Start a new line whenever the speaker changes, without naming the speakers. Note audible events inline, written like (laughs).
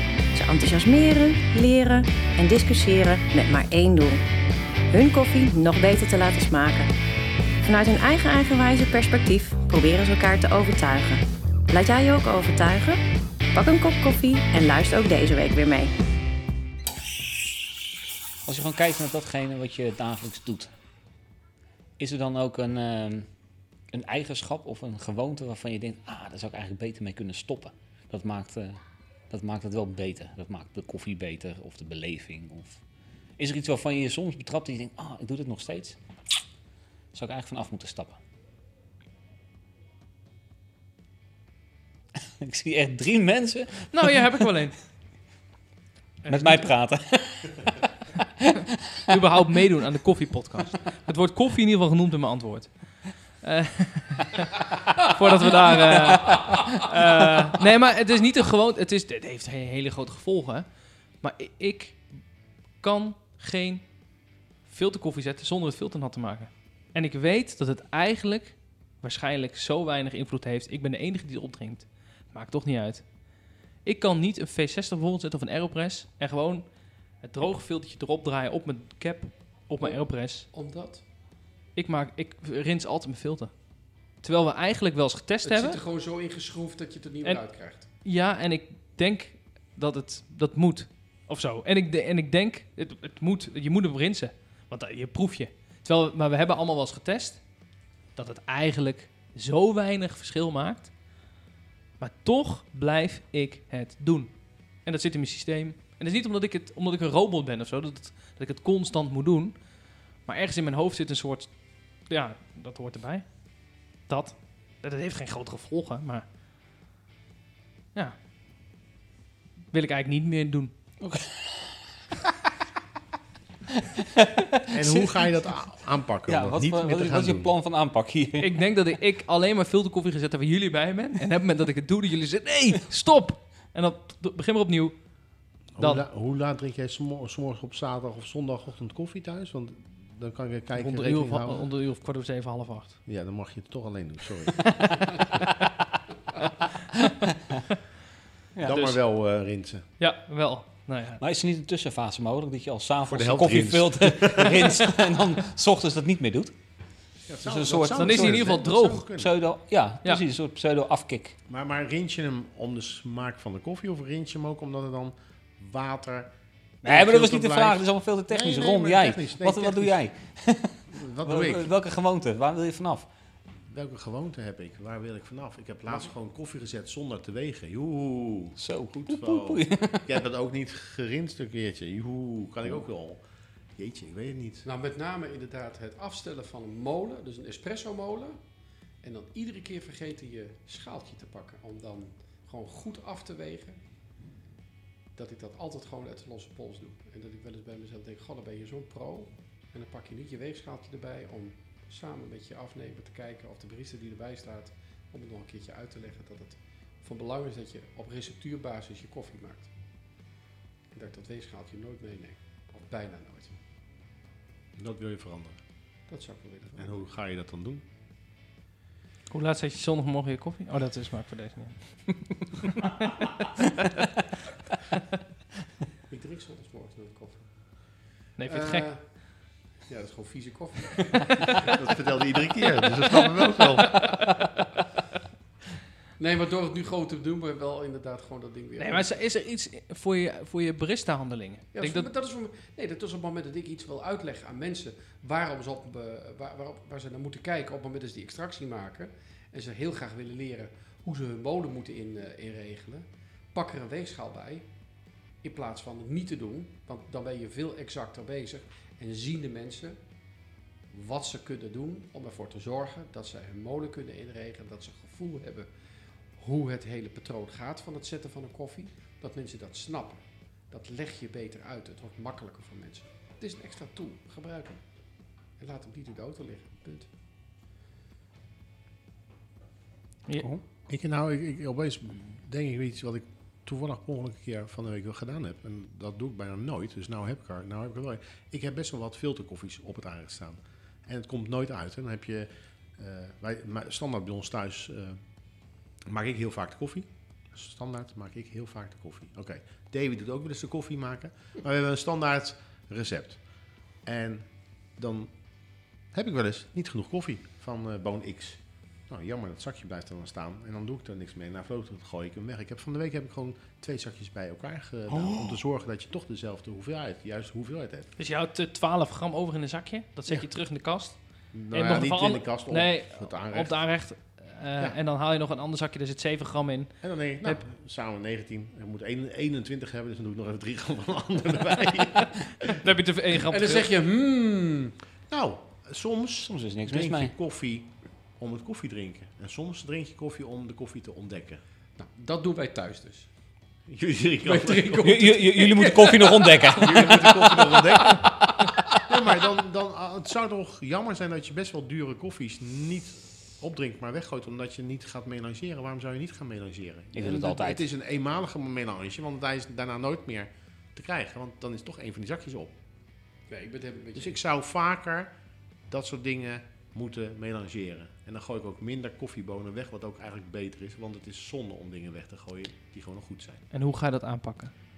Ze enthousiasmeren, leren en discussiëren met maar één doel. Hun koffie nog beter te laten smaken. Vanuit hun eigen eigenwijze perspectief proberen ze elkaar te overtuigen. Laat jij je ook overtuigen? Pak een kop koffie en luister ook deze week weer mee.
Als je gewoon kijkt naar datgene wat je dagelijks doet, is er dan ook een, ehm, een eigenschap of een gewoonte waarvan je denkt, ah, daar zou ik eigenlijk beter mee kunnen stoppen. Dat maakt, eh, dat maakt het wel beter. Dat maakt de koffie beter of de beleving. Of... Is er iets waarvan je je soms betrapt en je denkt, ah, ik doe dit nog steeds? Zou ik eigenlijk vanaf moeten stappen? (laughs) ik zie echt drie mensen
Nou, ja, heb ik wel een. (laughs)
met mij praten. (laughs) (laughs)
Überhaupt meedoen aan de koffiepodcast. Het woord koffie in ieder geval genoemd in mijn antwoord. Eh, (laughs) voordat we daar... eh, eh, nee, maar het is niet een gewoon... Het, is, het heeft he- hele grote gevolgen. Maar ik kan geen filterkoffie zetten zonder het filter nat te maken. En ik weet dat het eigenlijk waarschijnlijk zo weinig invloed heeft. Ik ben de enige die het opdringt. Maakt toch niet uit. Ik kan niet een V60 bijvoorbeeld zetten of een Aeropress en gewoon het droge filtertje erop draaien op mijn cap, op mijn Aeropress.
Omdat?
Ik, maak, ik rins altijd mijn filter. Terwijl we eigenlijk wel eens getest
Het zit
hebben.
er gewoon zo ingeschroefd dat je het er niet
En-
meer uit krijgt.
Ja, en ik denk dat het dat moet. Of zo. En ik, de- en ik denk, het, het moet, je moet hem rinsen. Want eh, je proef je. Terwijl, maar we hebben allemaal wel eens getest dat het eigenlijk zo weinig verschil maakt. Maar toch blijf ik het doen. En dat zit in mijn systeem. En dat is niet omdat ik, het, omdat ik een robot ben of zo, dat, het- dat ik het constant moet doen. Maar ergens in mijn hoofd zit een soort, ja, dat hoort erbij. Dat. Dat heeft geen grotere gevolgen, maar ja. Wil ik eigenlijk niet meer doen. (laughs)
En hoe ga je dat aanpakken?
Ja, wat,
niet
wat, is-
gaan
wat is je plan van aanpak hier? (laughs)
Ik denk dat ik, ik alleen maar filterkoffie gezet heb waar jullie bij ben. En op het moment dat ik het doe, dat jullie zeggen, nee, stop! En dan begin maar opnieuw.
Hoe,
Dan.
la- hoe laat drink jij smo- 's morgens op zaterdag of zondagochtend koffie thuis? Want dan kan ik kijken.
Rond de, uur of, de uur of kwart over zeven, half acht.
Ja, dan mag je het toch alleen doen. Sorry. (laughs)
Ja,
dan
dus-
maar wel eh rinsen.
Ja, wel. Nou ja.
Maar is er niet een tussenfase mogelijk dat je al
Voor
s'avonds
de
de
helft
koffiefilter (laughs) rinst en dan s ochtends dat niet meer doet?
Ja,
zou- een soort-
dan is hij in ieder geval droog.
Pseudo, ja, precies, een soort pseudo afkick.
Maar, maar rins je hem om de smaak van de koffie of rins je hem ook omdat er dan water...
Nee, maar dat was niet de vraag, dat is allemaal veel te technisch.
Nee, nee,
Ron, jij,
technisch, nee,
wat, wat doe jij?
Wat doe (laughs) ik?
Welke gewoonte? Waar wil je vanaf?
Welke gewoonte heb ik? Waar wil ik vanaf? Ik heb laatst gewoon koffie gezet zonder te wegen. Joehoe.
Zo,
Goed. Ik heb dat ook niet gerinst een keertje. Joehoe. Kan ik ook wel. Jeetje, ik weet het niet.
Nou, met name inderdaad het afstellen van een molen, dus een espresso molen. En dan iedere keer vergeten je schaaltje te pakken. Om dan gewoon goed af te wegen. Dat ik dat altijd gewoon uit de losse pols doe. En dat ik wel eens bij mezelf denk, god, dan ben je zo'n pro. En dan pak je niet je weegschaaltje erbij om samen met je afnemer te kijken of de barista die erbij staat, om het nog een keertje uit te leggen dat het van belang is dat je op receptuurbasis je koffie maakt. En dat ik dat weegschaaltje nooit meeneem. Of bijna nooit.
Dat wil je veranderen.
Dat zou ik wel willen
En
veranderen.
hoe ga je dat dan doen?
Hoe laat zet je zondagmorgen je koffie? Oh, dat is smaak voor deze niet. (laughs)
Ik zondagsmorgens nooit koffie.
Nee, vind je het
Eh,
gek?
Ja, dat is gewoon vieze koffie. (laughs)
Dat vertelde iedere keer, dus dat snappen we ook wel. (laughs)
Nee, maar door het nu gewoon te doen, we wel inderdaad gewoon dat ding weer.
Nee, maar is er- iets voor je, voor je barista-handelingen?
Ja,
Ik
dat,
denk dat,
voor me- dat is voor nee, dat is op het moment dat ik iets wil uitleggen aan mensen waarom ze op, eh, waar, waarop, waar ze naar moeten kijken op het moment dat ze die extractie maken en ze heel graag willen leren hoe ze hun molen moeten in, eh, inregelen, pak er een weegschaal bij in plaats van het niet te doen, want dan ben je veel exacter bezig en zien de mensen wat ze kunnen doen om ervoor te zorgen dat ze hun molen kunnen inregelen, dat ze gevoel hebben hoe het hele patroon gaat van het zetten van een koffie, dat mensen dat snappen. Dat leg je beter uit. Het wordt makkelijker voor mensen. Het is een extra tool. Gebruik hem. En laat hem niet in de auto liggen. Punt.
Ja.
Ik, nou, ik, ik, opeens denk ik iets wat ik toevallig per een keer van de week wel gedaan heb. En dat doe ik bijna nooit. Dus nou heb ik er, nou heb ik er wel. Ik heb best wel wat filterkoffies op het aardig staan. En het komt nooit uit. En dan heb je, eh, wij, standaard bij ons thuis, eh, maak ik heel vaak de koffie. Standaard maak ik heel vaak de koffie. Oké, David doet ook wel eens de koffie maken. Maar we hebben een standaard recept. En dan heb ik wel eens niet genoeg koffie van eh Boon X. Nou, jammer, dat zakje blijft er dan staan. En dan doe ik er niks mee. Na verloop gooi ik hem weg. Ik heb, van de week heb ik gewoon twee zakjes bij elkaar gedaan. Om te zorgen dat je toch dezelfde hoeveelheid, juist hoeveelheid hebt.
Dus je houdt eh, 12 gram over in een zakje. Dat zet
Ja.
je terug in de kast.
Nou
nog
ja,
een
niet
van
in de
alle-
kast, op
nee,
het aanrecht.
Op de aanrecht. Eh,
Ja.
En dan haal je nog een ander zakje. Daar zit 7 gram in.
En dan denk ik, nou, samen 19. Ik moet 21 hebben, dus dan doe ik nog even 3 gram van de andere (laughs) erbij.
Dan heb je er 1 gram
En dan
te
zeg je, hmm.
nou, soms
Soms is niks mis
drink je
mee.
koffie om het koffie drinken. En soms drink je koffie om de koffie te ontdekken.
Nou, dat doen wij thuis dus.
Jullie
Wij drinken
jullie moeten koffie nog ontdekken. (laughs)
Jullie moeten koffie nog ontdekken. (laughs) Nee, maar dan, dan, ah, het zou toch jammer zijn dat je best wel dure koffies niet opdrinkt, maar weggooit omdat je niet gaat melangeren. Waarom zou je niet gaan melangeren?
Ik doe het
En
altijd.
Het is een eenmalige melange, want hij is daarna nooit meer te krijgen. Want dan is toch een van die zakjes op.
Nee, ik ben het helemaal met
Dus ik zou vaker dat soort dingen moeten melangeren. En dan gooi ik ook minder koffiebonen weg, wat ook eigenlijk beter is. Want het is zonde om dingen weg te gooien die gewoon nog goed zijn.
En hoe ga je dat aanpakken?